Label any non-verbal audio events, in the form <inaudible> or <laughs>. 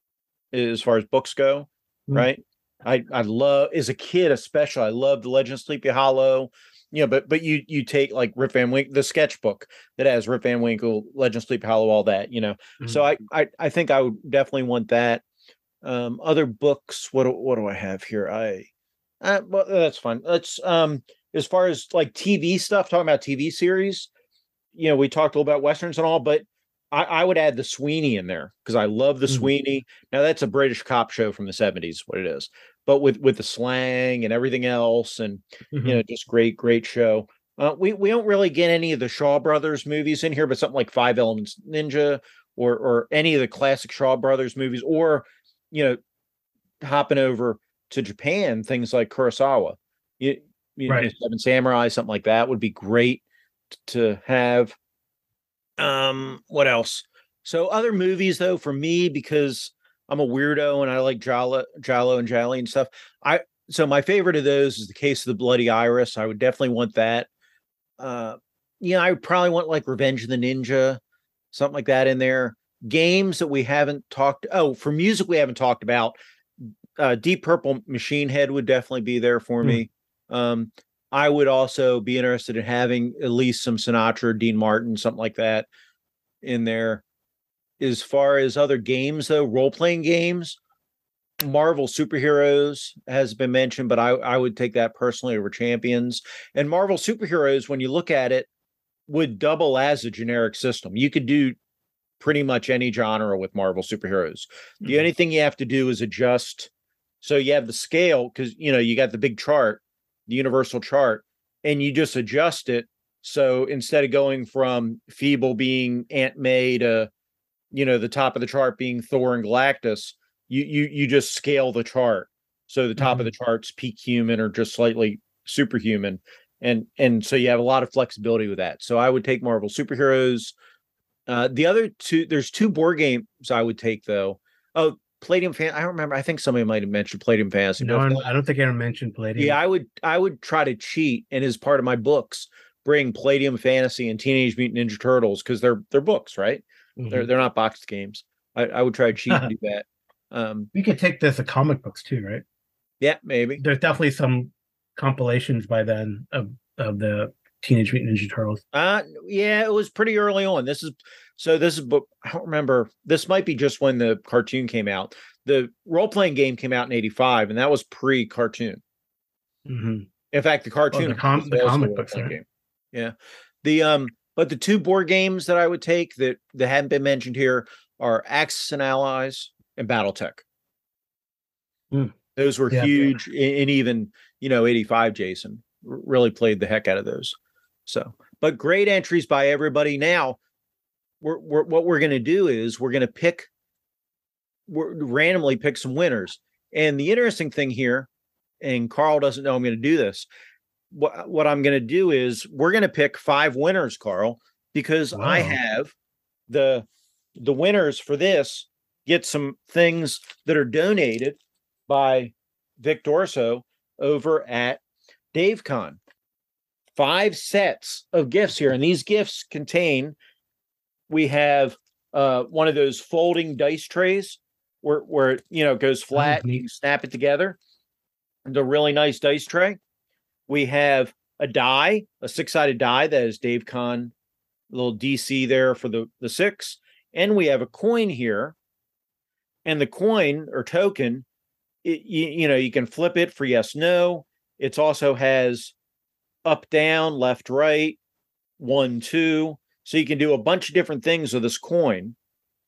as far as books go, Mm. right? I I love as a kid especially I loved the Legend of Sleepy Hollow. You know, but but you you take like Rip Van Winkle, the sketchbook that has Rip Van Winkle, Legend of Sleepy Hollow, all that. You know, so I, I I think I would definitely want that. Um, other books. What do, what do I have here? I uh, well that's fine. Let's um as far as like TV stuff, talking about TV series. You know, we talked a little about westerns and all, but I, I would add the Sweeney in there because I love the Mhm. Sweeney. Now that's a British cop show from the 70s, what it is. But with with the slang and everything else, and Mhm. you know, just great, great show. Uh, we we don't really get any of the Shaw Brothers movies in here, but something like Five Elements Ninja or or any of the classic Shaw Brothers movies, or you know, hopping over to Japan, things like Kurosawa, you, you know, Seven Samurai, something like that would be great to have. Um, what else? So other movies though, for me, because I'm a weirdo and I like giallo, giallo and gialli and stuff. I so my favorite of those is the case of the Bloody Iris. I would definitely want that. Uh, yeah, I would probably want like Revenge of the Ninja, something like that in there. Games that we haven't talked. Oh, for music we haven't talked about. Uh, Deep Purple Machine Head would definitely be there for Hmm. me. Um, I would also be interested in having at least some Sinatra, Dean Martin, something like that in there. As far as other games, though, role playing games, Marvel Superheroes has been mentioned, but I, I would take that personally over Champions. And Marvel Superheroes, when you look at it, would double as a generic system. You could do pretty much any genre with Marvel Superheroes. The mm-hmm. only thing you have to do is adjust. So you have the scale because you know you got the big chart, the universal chart, and you just adjust it. So instead of going from Feeble being Aunt May to, you know, the top of the chart being Thor and Galactus, you you you just scale the chart. So the top of the chart's peak human or just slightly superhuman. And and so you have a lot of flexibility with that. So I would take Marvel superheroes. Uh the other two, there's two board games I would take though. Oh, Palladium fan. I don't remember. I think somebody might have mentioned Palladium Fantasy. No, if I don't think I anyone mentioned Palladium. yeah, I would I would try to cheat and as part of my books bring Palladium Fantasy and Teenage Mutant Ninja Turtles because they're they're books, right? They're Mhm. they're not boxed games. I, I would try to cheat and <laughs> do that. Um We could take this to comic books too, right? yeah, maybe. There's definitely some compilations by then of of the Teenage Mutant Ninja Turtles. Uh yeah, it was pretty early on. This is so this is book I don't remember. This might be just when the cartoon came out. The role-playing game came out in 85 and that was pre-cartoon. Mhm. In fact, the cartoon the com- the comic book game. Yeah. The um but the two board games that I would take that that haven't been mentioned here are Axis and Allies and BattleTech. Hmm. Those were Yeah, yeah. huge in, in even, you know, 85 Jason really played the heck out of those. So, but great entries by everybody. Now, we're, we're what we're going to do is we're going to pick we're randomly pick some winners. And the interesting thing here, and Karl doesn't know I'm going to do this. What what I'm going to do is we're going to pick five winners, Karl, because I have the the winners for this get some things that are donated by Vic Dorso over at DaveCon. Five sets of gifts here, and these gifts contain. We have uh, one of those folding dice trays where where it, you know it goes flat, and you can snap it together. A really nice dice tray. We have a die, a six-sided die that is Dave Con, little DC there for the the six, and we have a coin here. And the coin or token, it, you, you know, you can flip it for yes, no. It also has up, down, left, right, one, two. So you can do a bunch of different things with this coin,